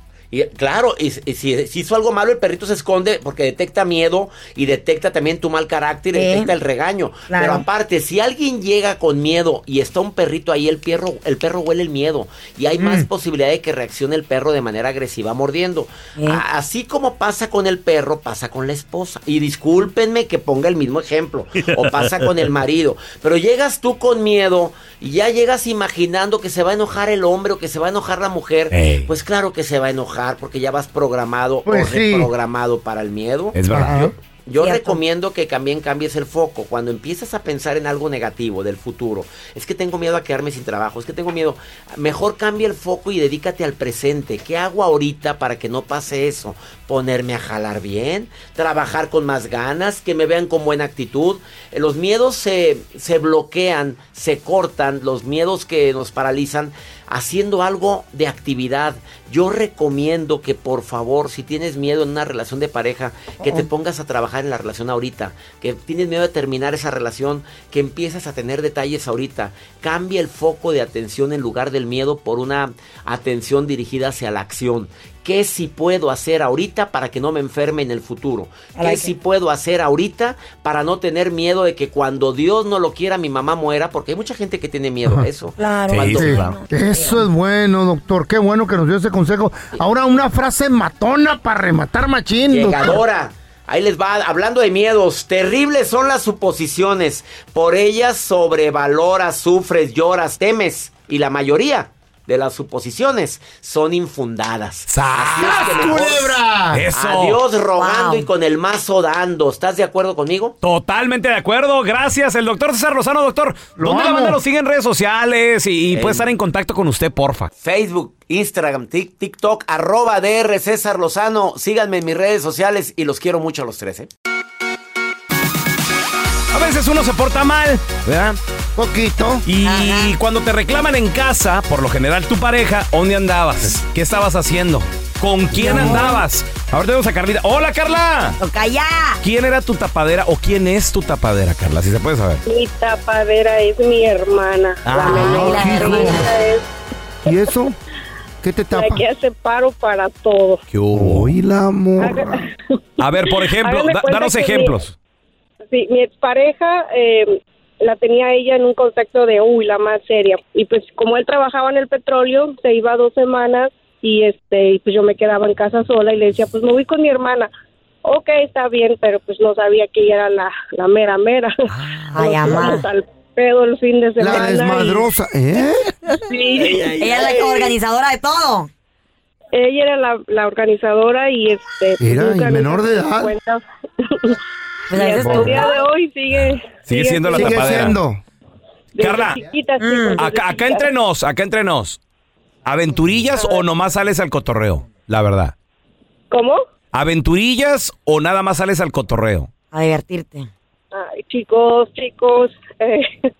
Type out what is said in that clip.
Y claro, y, y si, si hizo algo malo, el perrito se esconde porque detecta miedo y detecta también tu mal carácter, y Sí. detecta el regaño. Claro. Pero aparte, si alguien llega con miedo y está un perrito ahí, el perro, el perro huele el miedo y hay Mm. más posibilidad de que reaccione el perro de manera agresiva mordiendo. A- así como pasa con el perro, pasa con la esposa. Y discúlpenme que ponga el mismo ejemplo, o pasa con el marido. Pero llegas tú con miedo y ya llegas imaginando que se va a enojar el hombre o que se va a enojar la mujer. Ey. Pues claro que se va a enojar porque ya vas programado Pues o sí. reprogramado para el miedo. Es verdad. Yo- Yo, recomiendo que también cambies el foco. Cuando empiezas a pensar en algo negativo del futuro, es que tengo miedo a quedarme sin trabajo, es que tengo miedo. Mejor cambia el foco y dedícate al presente. ¿Qué hago ahorita para que no pase eso? Ponerme a jalar bien, trabajar con más ganas, que me vean con buena actitud. Eh, Los miedos se, se bloquean, se cortan, los miedos que nos paralizan haciendo algo de actividad. Yo recomiendo que por favor, si tienes miedo en una relación de pareja, que te pongas a trabajar en la relación ahorita, que tienes miedo de terminar esa relación, que empiezas a tener detalles ahorita. Cambia el foco de atención en lugar del miedo por una atención dirigida hacia la acción. ¿Qué si puedo hacer ahorita para que no me enferme en el futuro? I ¿Qué like si puedo hacer ahorita para no tener miedo de que cuando Dios no lo quiera mi mamá muera? Porque hay mucha gente que tiene miedo a eso. Cuando- Sí, Eso es bueno, doctor. Qué bueno que nos dio ese consejo. Ahora una frase matona para rematar machín. doctor. Llegadora. Ahí les va, hablando de miedos, terribles son las suposiciones. Por ellas sobrevaloras, sufres, lloras, temes. Y la mayoría de las suposiciones son infundadas. ¡Sas, culebra! Eso. Eso. Adiós rogando Wow. y con el mazo dando. ¿Estás de acuerdo conmigo? Totalmente de acuerdo, gracias. El doctor César Lozano, doctor, Lo ¿dónde la amo. banda lo sigue en redes sociales y, y En- puede estar en contacto con usted, porfa? Facebook, Instagram, Tik- TikTok, arroba DR César Lozano. Síganme en mis redes sociales y los quiero mucho a los tres, ¿eh? A veces uno se porta mal, ¿verdad? Poquito. Y cuando te reclaman en casa, por lo general tu pareja, ¿dónde andabas? ¿Qué estabas haciendo? ¿Con quién Mi amor. andabas? Ahora tenemos a Carlita. ¡Hola, Carla! ¡Toca ya! ¿Quién era tu tapadera o quién es tu tapadera, Carla? Si se puede saber. Mi tapadera es mi hermana. Ah, la menor. Ella es ¿Y eso? ¿Qué te tapa? la que hace paro para todo. ¿Qué hubo? Hoy la amor. A ver, por ejemplo, Háganme da- cuenta danos que mi- ejemplos. Sí, mi expareja eh, la tenía ella en un contexto de, uy, la más seria. Y pues como él trabajaba en el petróleo, se iba dos semanas y este y pues yo me quedaba en casa sola y le decía, pues me voy con mi hermana. Ok, está bien, pero pues no sabía que ella era la, la mera mera. Ay, amá. Al pedo el fin de semana. La y- desmadrosa, ¿eh? Sí. Ella es la organizadora de todo. Ella era la, la organizadora y este... Era, y nunca nos menor de dimos edad. cuenta. Pues Y a veces hasta el día tú- de hoy sigue... Sigue siendo la Sigue tapadera. siendo. desde Carla, chiquita, Mm. sí, desde Mm. Acá, acá chiquita. entre nos, acá entre nos. ¿Aventurillas o nomás sales al cotorreo? La verdad. ¿Cómo? ¿Aventurillas o nada más sales al cotorreo? A divertirte. Ay, chicos, chicos. eh,